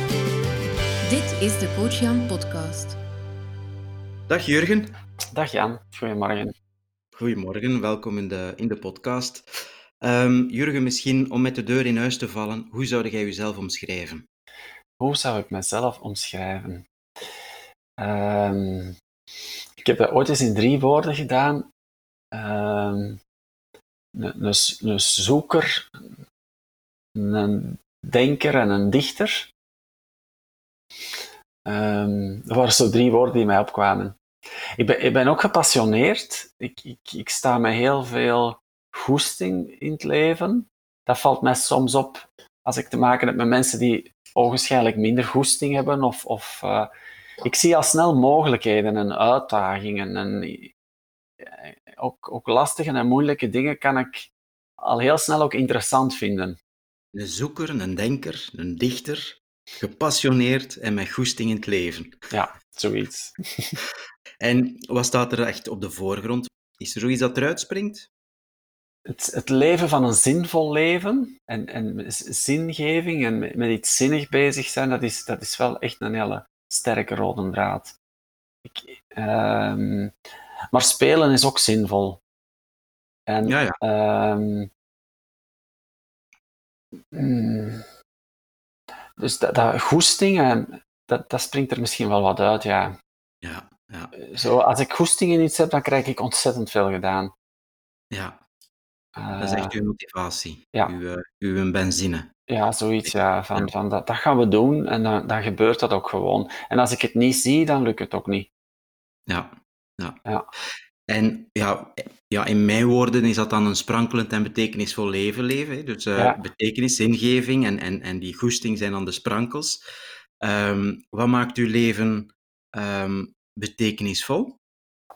Dit is de Coach Jan podcast. Dag Jurgen. Dag Jan, goedemorgen. Goedemorgen, welkom in de, in de podcast. Um, Jurgen, misschien om met de deur in huis te vallen, hoe zou jij jezelf omschrijven? Hoe zou ik mezelf omschrijven? Um, ik heb dat ooit eens in drie woorden gedaan. Um, een, zoeker, een denker en een dichter. dat waren zo drie woorden die mij opkwamen. Ik ben, ik ben ook gepassioneerd. Ik, ik, ik sta met heel veel goesting in het leven. Dat valt mij soms op als ik te maken heb met mensen die ogenschijnlijk minder goesting hebben. Of, of uh, ik zie al snel mogelijkheden en uitdagingen. En eh, ook, ook lastige en moeilijke dingen kan ik al heel snel ook interessant vinden. Een zoeker, een denker, een dichter, gepassioneerd en met goesting in het leven. Ja, zoiets. en wat staat er echt op de voorgrond? Is er zoiets dat eruit springt? Het, het leven van een zinvol leven en, en zingeving en met, met iets zinnig bezig zijn, dat is, dat is wel echt een hele sterke rode draad. Ik, um, maar spelen is ook zinvol. En, ja, ja. Um, dus dat, dat goesting, dat, dat springt er misschien wel wat uit, ja. Ja, ja. Zo, als ik goesting in iets heb, dan krijg ik ontzettend veel gedaan. Ja, dat is echt Uh, uw motivatie, ja, uw, eh, uw benzine. ja, zoiets, ja. Van, van dat, dat gaan we doen en dan, dan gebeurt dat ook gewoon. En als ik het niet zie, dan lukt het ook niet. ja, ja. Ja, En ja, ja, in mijn woorden is dat dan een sprankelend en betekenisvol leven leven. Dus eh, ja. betekenis, zingeving en, en, en die goesting zijn dan de sprankels. Ehm, wat maakt uw leven ehm, betekenisvol?